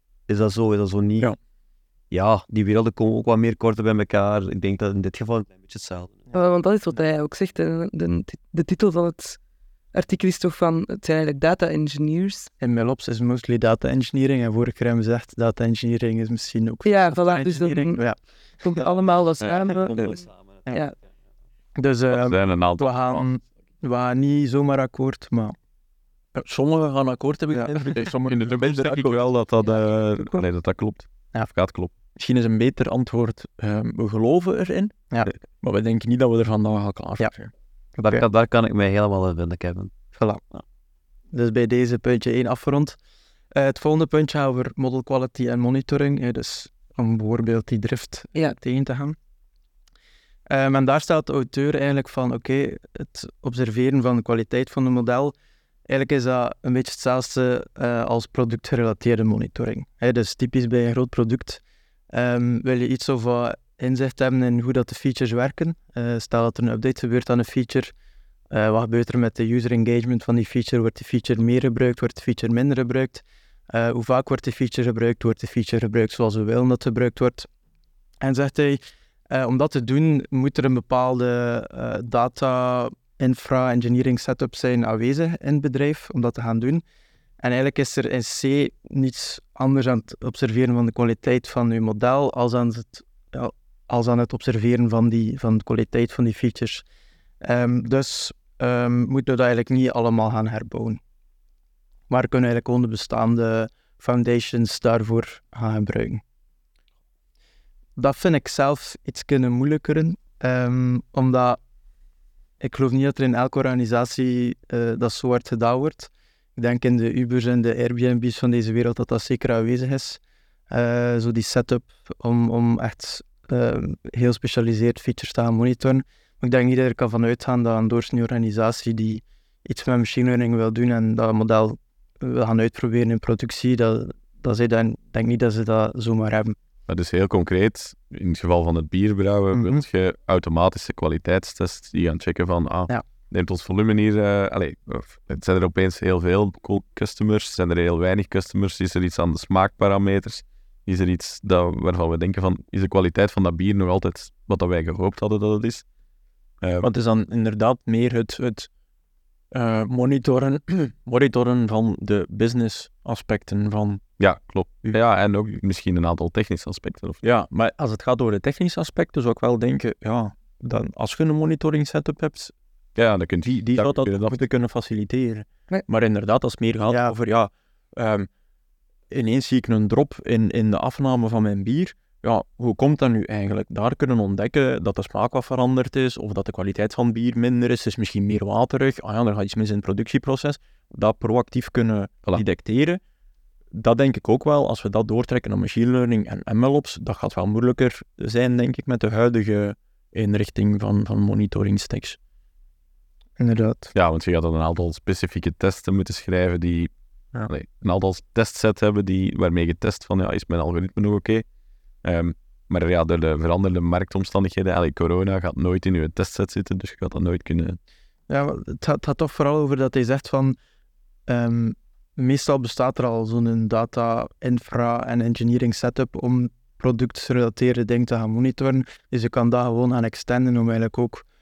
Is dat zo? Is dat zo niet? Ja. Ja, die werelden komen ook wat meer korter bij elkaar. Ik denk dat in dit geval een klein beetje hetzelfde. is. Eh, want dat is wat hij ook zegt. De, de, de titel van het artikel is toch van, het zijn eigenlijk data engineers. In MLOps is mostly data engineering en hebben we gezegd data engineering is misschien ook Ja, voilà, dus dan- engineering. ja. Komt allemaal dat Ja. samen. Komt wel samen. Ja. Dus eh, zijn een aantal. we, gaan, we gaan niet zomaar akkoord, maar Ja, Sommigen gaan akkoord hebben. Ja. In de toekomst denk ik wel dat dat, eh, nee, dat, dat klopt. Ja. Of gaat kloppen. Misschien is een beter antwoord, ehm, we geloven erin, Ja. Maar we denken niet dat we er vandaag al klaar Ja. zijn. Daar, kan, daar kan ik mij helemaal in vinden, Kevin. Voilà. Dus bij deze puntje 1 afgerond. Eh, het volgende puntje gaat over model quality en monitoring. eh, dus om bijvoorbeeld die drift eh, Ja. tegen te gaan. Ehm, en daar staat de auteur eigenlijk van, oké, het observeren van de kwaliteit van een model, eigenlijk is dat een beetje hetzelfde eh, als productgerelateerde monitoring. Hè, dus typisch bij een groot product ehm, wil je iets wat inzicht hebben in hoe dat de features werken. Eh, stel dat er een update gebeurt aan een feature, eh, wat gebeurt er met de user engagement van die feature? Wordt die feature meer gebruikt? Wordt de feature minder gebruikt? Eh, hoe vaak wordt die feature gebruikt? Wordt de feature gebruikt zoals we willen dat het gebruikt wordt? En zegt hij, om dat te doen moet er een bepaalde data infra engineering setup zijn aanwezig in het bedrijf om dat te gaan doen. En eigenlijk is er in C niets anders aan het observeren van de kwaliteit van uw model als aan het, ja, als het observeren van, die, van de kwaliteit van die features. Ehm, dus ehm, moeten we dat eigenlijk niet allemaal gaan herbouwen. Maar kunnen eigenlijk gewoon de bestaande foundations daarvoor gaan gebruiken. Dat vind ik zelf iets kunnen moeilijker, ehm, omdat ik geloof niet dat er in elke organisatie eh, dat zo hard gedaan wordt. Ik denk in de Ubers en de Airbnb's van deze wereld dat dat zeker aanwezig is. Eh, zo die setup om, om echt ehm, heel gespecialiseerd features te gaan monitoren. Maar ik denk niet dat ik kan vanuit gaan dat een doorsnee organisatie die iets met machine learning wil doen en dat model wil gaan uitproberen in productie, dat, dat zij dan, denk niet dat ze dat zomaar hebben. Maar dus heel concreet, in het geval van het bierbrouwen, Mhm. wil je automatische kwaliteitstests die gaan checken van, ah, Ja. Neemt ons volume hier, eh allee, of, het zijn er opeens heel veel co- customers, zijn er heel weinig customers, is er iets aan de smaakparameters, is er iets dat, waarvan we denken van, is de kwaliteit van dat bier nog altijd wat dat wij gehoopt hadden dat het is? Eh, Maar het is dan inderdaad meer het, het eh, monitoren, monitoren van de business aspecten van... ja, klopt. Ja, en ook misschien een aantal technische aspecten. Of, Ja, maar als het gaat over de technische aspecten, zou ik wel denken, ja, dan, als je een monitoring setup hebt, ja, dan kunt die, die zou dat kun je dat- moeten kunnen faciliteren. Nee. Maar inderdaad, als het meer gaat Ja. over, ja, ehm, ineens zie ik een drop in, in de afname van mijn bier. Ja, hoe komt dat nu eigenlijk? Daar kunnen ontdekken dat de smaak wat veranderd is, of dat de kwaliteit van het bier minder is, is misschien meer waterig. Ah ja, er gaat iets mis in het productieproces. Dat proactief kunnen Voilà. detecteren. Dat denk ik ook wel, als we dat doortrekken naar machine learning en MLOps, dat gaat wel moeilijker zijn, denk ik, met de huidige inrichting van, van monitoringstacks. Inderdaad. Ja, want je gaat dan een aantal specifieke testen moeten schrijven die Ja. een aantal testset hebben die, waarmee je test van ja, is mijn algoritme nog oké? Ehm, maar ja, door de veranderde marktomstandigheden, allee, corona gaat nooit in je testset zitten, dus je gaat dat nooit kunnen... Ja, het gaat, het gaat toch vooral over dat hij zegt van... ehm, meestal bestaat er al zo'n data, infra en engineering setup om productgerelateerde dingen te gaan monitoren. Dus je kan dat gewoon gaan extenden om eigenlijk ook